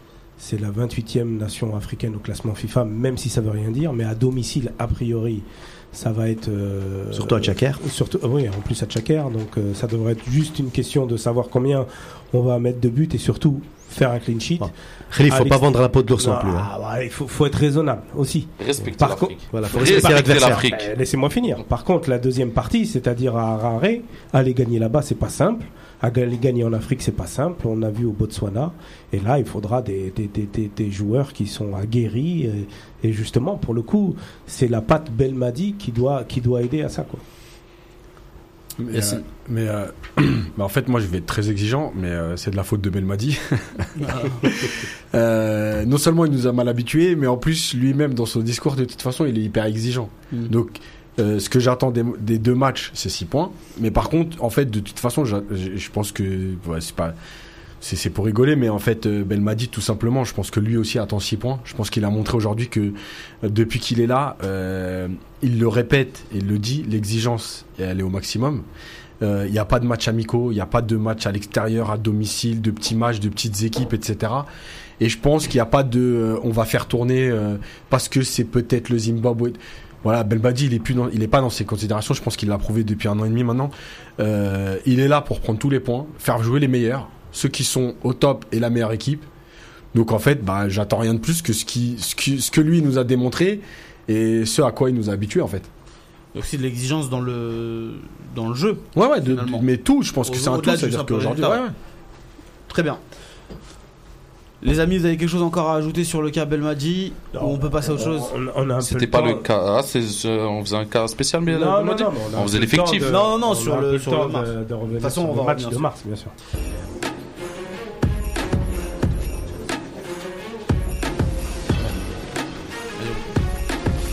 C'est la 28e nation africaine au classement FIFA, même si ça veut rien dire, mais à domicile, a priori, ça va être... euh, Surtout à Tchaker. Surtout, ah oui, en plus à Tchaker, donc euh, ça devrait être juste une question de savoir combien on va mettre de buts et surtout faire un clean sheet. Ah, Il faut pas vendre la peau de l'ours non plus. hein. Ah, ouais, il faut, faut être raisonnable aussi. Respectez Par l'Afrique. Voilà, faut Respecter respecter l'adversaire. l'Afrique. Euh, Laissez-moi finir. Par contre, la deuxième partie, c'est-à-dire à Harare, aller gagner là-bas, c'est pas simple. Aller gagner en Afrique, c'est pas simple. On a vu au Botswana. Et là, il faudra des, des, des, des, des joueurs qui sont aguerris. Et, et justement, pour le coup, c'est la patte Belmadi qui doit, qui doit aider à ça. Quoi. Mais, euh, mais, euh, bah, en fait, moi, je vais être très exigeant, mais euh, c'est de la faute de Belmadi. Euh, non seulement il nous a mal habitués, mais en plus, lui-même, dans son discours, de toute façon, il est hyper exigeant. Mm. Donc, euh, ce que j'attends des, deux matchs, c'est 6 points. Mais par contre, en fait, de toute façon, je pense que ouais, c'est pas. C'est pour rigoler, mais en fait, euh, Belmadi, tout simplement, je pense que lui aussi attend 6 points. Je pense qu'il a montré aujourd'hui que euh, depuis qu'il est là, euh, il le répète et le dit, l'exigence, elle est au maximum. Il n'y a pas de matchs amicaux, il n'y a pas de matchs à l'extérieur, à domicile, de petits matchs, de petites équipes, etc. Et je pense qu'il n'y a pas de, on va faire tourner parce que c'est peut-être le Zimbabwe. Voilà, Belbadi, il est plus, dans- il est pas dans ses considérations. Je pense qu'il l'a prouvé depuis un an et demi maintenant. Euh, il est là pour prendre tous les points, faire jouer les meilleurs, ceux qui sont au top et la meilleure équipe. Donc en fait, bah, j'attends rien de plus que ce qui, ce qui- ce que lui nous a démontré et ce à quoi il nous a habitués en fait. A aussi de l'exigence dans le dans le jeu. Ouais, ouais, de- mais tout, je pense que c'est un tout. C'est-à-dire qu'aujourd'hui, ouais, ouais. Très bien. Les amis, vous avez quelque chose encore à ajouter sur le cas Belmadi ou on peut passer à autre chose On, on a un peu C'était pas le cas. Ah, c'est, euh, on faisait un cas spécial, mais Non, on, faisait l'effectif. de- Non, non, non, sur le- sur le mars. De, de toute façon, sur on le va match de mars, bien sûr.